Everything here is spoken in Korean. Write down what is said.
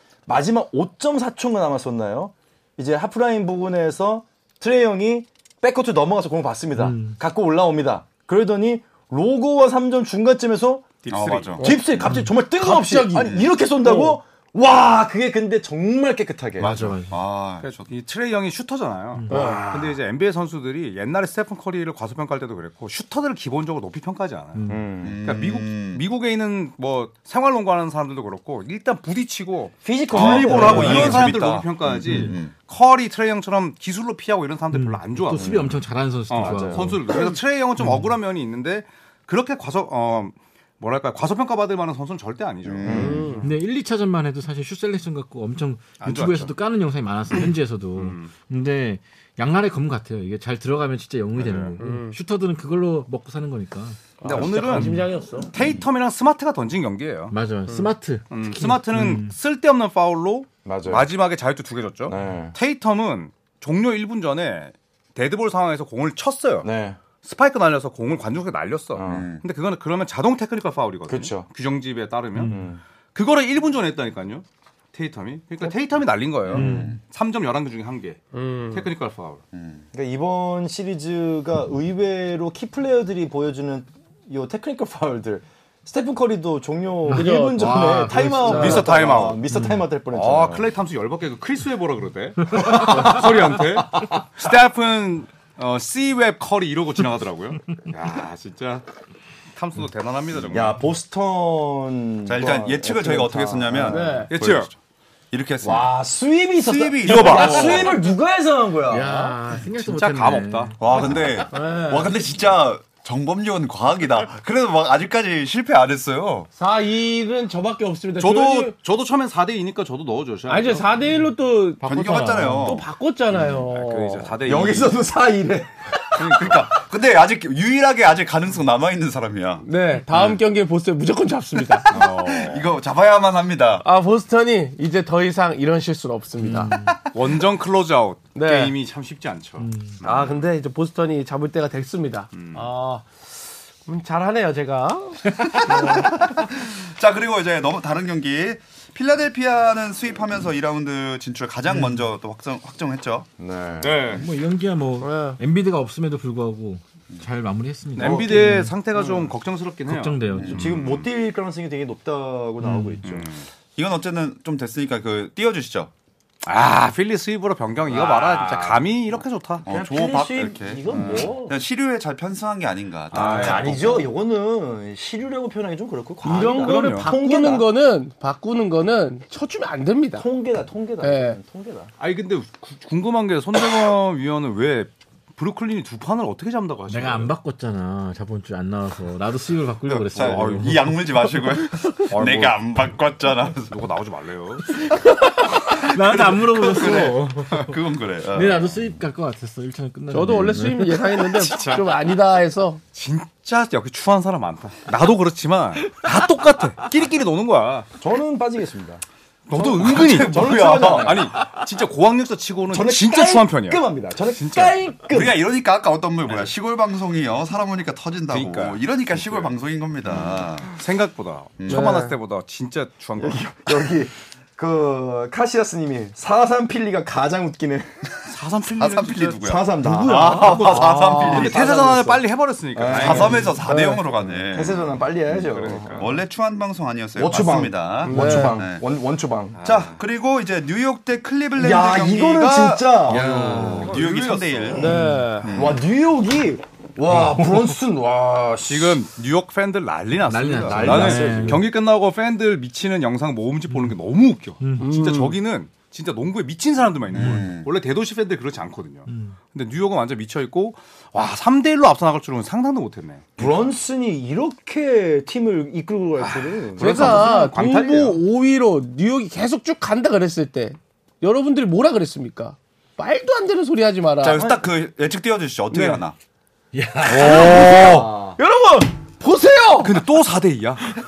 마지막 5.4초가 남았었나요? 이제 하프라인 부분에서 트레이 형이 백코트 넘어가서 공을 받습니다. 갖고 올라옵니다. 그러더니 로고와 3점 중간쯤에서 아 맞아. 딥스 갑자기 정말 뜬금없이 갑자기. 아니 이렇게 쏜다고 와 그게 근데 정말 깨끗하게 맞아, 맞아. 아, 그러니까 저, 이 트레이 형이 슈터잖아요. 음. 어. 근데 이제 NBA 선수들이 옛날에 스테픈 커리를 과소평가할 때도 그랬고 슈터들을 기본적으로 높이 평가하지 않아요. 음. 그러니까 미국 미국에 있는 뭐 생활 농구하는 사람들도 그렇고 일단 부딪히고 피지컬 드리블하고 네. 이런 네. 사람들 재밌다. 높이 평가하지. 커리 트레이 형처럼 기술로 피하고 이런 사람들 별로 안 좋아. 음, 또 수비 엄청 잘하는 선수도 어, 좋아요. 선수들 그래서 트레이 형은 음. 좀 억울한 면이 있는데 그렇게 과소 어 뭐랄까 과소평가 받을 만한 선수는 절대 아니죠. 음. 근데 1, 2차전만 해도 사실 슛 셀렉션 갖고 엄청 안 유튜브에서도 까는 영상이 많았어요. 현지에서도. 근데 양날의 검 같아요. 이게 잘 들어가면 진짜 영웅이 되는 거고 슈터들은 그걸로 먹고 사는 거니까. 근데 진짜 오늘은 관심장이었어. 테이텀이랑 스마트가 던진 경기예요. 맞아, 맞아. 스마트. 음, 스마트는 쓸데없는 파울로 맞아요. 마지막에 자유투 두 개 줬죠. 네. 테이텀은 종료 1분 전에 데드볼 상황에서 공을 쳤어요. 네. 스파이크 날려서 공을 관중석에 날렸어. 네. 음. 근데 그거는 그러면 자동 테크니컬 파울이거든요. 그쵸. 규정집에 따르면 그거를 1분 전에 했다니까요. 테이텀이. 그러니까 테이텀이 날린 거예요. 3점 11개 중에 한 개. 어? 음. 테크니컬 파울. 그러니까 이번 시리즈가 의외로 키 플레이어들이 보여주는 요 테크니컬 파울들. 스테픈 커리도 종료 그죠. 1분 전에 와, 타임아웃 그거 진짜. 미스터 타임아웃. 미스터 타임아웃 할 그렇죠. 뻔했잖아요. 아, 클레이 탐스 열받게 그 크리스 웨버라 그러대. 커리한테. 스테픈 어, C-웹 커리 이러고 지나가더라고요. 야, 진짜 탐스도 대단합니다, 정말. 야, 보스턴 자 일단 예측을 저희가 어떻게 했었냐면 네. 예측. 보여주시죠. 이렇게 했습니다. 네. 와, 수입이 있었어. 수입이 이거 봐. 야, 있었어. 수입을 누가 해석한 거야? 야, 아, 생각도 진짜 못했네. 감 없다. 아, 와 근데 와 근데 진짜 정범리온 과학이다. 그래도 막 아직까지 실패 안 했어요. 4, 2는 저밖에 없습니다. 저도 조현일- 저도 처음엔 4대 2니까 저도 넣어 줘셔. 아니, 저 4대 1로 또 또 변경했잖아요. 음, 바꿨잖아요. 그 이제 4대 2. 여기서도 4일에 그러니까 근데 아직 유일하게 아직 가능성 남아 있는 사람이야. 네, 다음 경기에 보스턴 무조건 잡습니다. 이거 잡아야만 합니다. 아, 보스턴이 이제 더 이상 이런 실수는 없습니다. 원정 클로즈아웃 네. 게임이 참 쉽지 않죠. 음. 아, 근데 이제 보스턴이 잡을 때가 됐습니다. 아, 음, 잘하네요, 제가. 자 그리고 이제 너무 다른 경기 필라델피아는 수입하면서 2라운드 진출 가장 먼저 또 확정 확정했죠. 네. 뭐 연기야 뭐 엔비드가 없음에도 불구하고 잘 마무리했습니다. 엔비드의 상태가 좀 걱정스럽긴 해요. 음. 걱정돼요. 지금 못 뛸 가능성이 되게 높다고 나오고 있죠. 이건 어쨌든 좀 됐으니까 그 띄워주시죠. 아 필리 스윕으로 변경 이거 봐라 진짜 감이 이렇게 좋다. 어, 조박 필수입- 이렇게 이건 뭐 그냥 시류에 잘 편승한 게 아닌가. 그러니까 아니죠. 예. 이거는 시류라고 표현하기 좀 그렇고 과학이다. 이런 거를 그럼요. 바꾸는 통계다. 거는, 바꾸는 거는 쳐주면 안 됩니다. 통계다, 통계다. 음, 네. 통계다. 아니 근데 구- 궁금한 게 손대범 위원은 왜 브루클린이 두 판을 어떻게 잡는다고 하시죠? 내가 안 바꿨잖아. 저번 주에 안 나와서 나도 수입을 바꾸려고 네. 자, 그랬어. 아, 어, 이 약물지 마시고요. 뭐. 내가 안 바꿨잖아. 누가 나오지 말래요. 나한테 안 물어보셨어. 그건 그래. 어. 내 나도 수입 갈 것 같았어. 1차는 네. 끝나. 저도 원래 수입 예상했는데 좀 아니다 해서 진짜 여기 추한 사람 많다. 나도 그렇지만 다 똑같아. 끼리끼리 노는 거야. 저는 빠지겠습니다. 너도 은근히 저는 추하지 않아요. 아니 진짜 고학력자 치고는 저는 진짜 추한 편이야. 깔끔합니다. 저는 진짜. 깔끔. 우리가 이러니까 아까 어떤 분 뭐야 시골 방송이요 어, 사람 오니까 터진다고 그러니까. 이러니까 시골 방송인 겁니다. 음. 생각보다 처음 만났을 때보다 진짜 추한 거. 같아. 여기 그 카시아스님이 43 필리가 가장 웃기네. 사삼 필리는 사삼필리 진짜- 누구야? 43 나. 아, 사삼필리. 근데 태세 전환을 예, 빨리 해버렸으니까. 다행이네. 4삼에서 4대 0으로 가네. 대세 전환 빨리 해야죠. 원래 추한 방송 아니었어요. 원추방. 음. 맞습니다. 원초방. 그러니까. 네. 원 원초방. 자 그리고 이제 뉴욕 대 클리블랜드 야 경기가 아, 이거는 진짜 뉴욕이 3대 1. 네. 와 뉴욕이 와 브론슨 와 씨. 지금 뉴욕 팬들 난리 났습니다. 난리 났죠. 난리 나는 났어요, 지금. 경기 끝나고 팬들 미치는 영상 모음집 보는 게 너무 웃겨. 음. 진짜 저기는 진짜 농구에 미친 사람들만 있는 거예요. 원래 대도시 팬들 그렇지 않거든요. 근데 뉴욕은 완전 미쳐 있고 와 3대 1로 앞서 나갈 줄은 상상도 못했네. 브런슨이 이렇게 팀을 이끌고 갈 줄은. 제가 그래서 무슨 광탈이에요. 동부 5위로 뉴욕이 계속 쭉 간다 그랬을 때 여러분들이 뭐라 그랬습니까? 말도 안 되는 소리 하지 마라. 자, 여기서 딱 그 예측 띄워주시죠. 어떻게 하나? 아, 어, 여러분 보세요. 근데 또 4대 2야.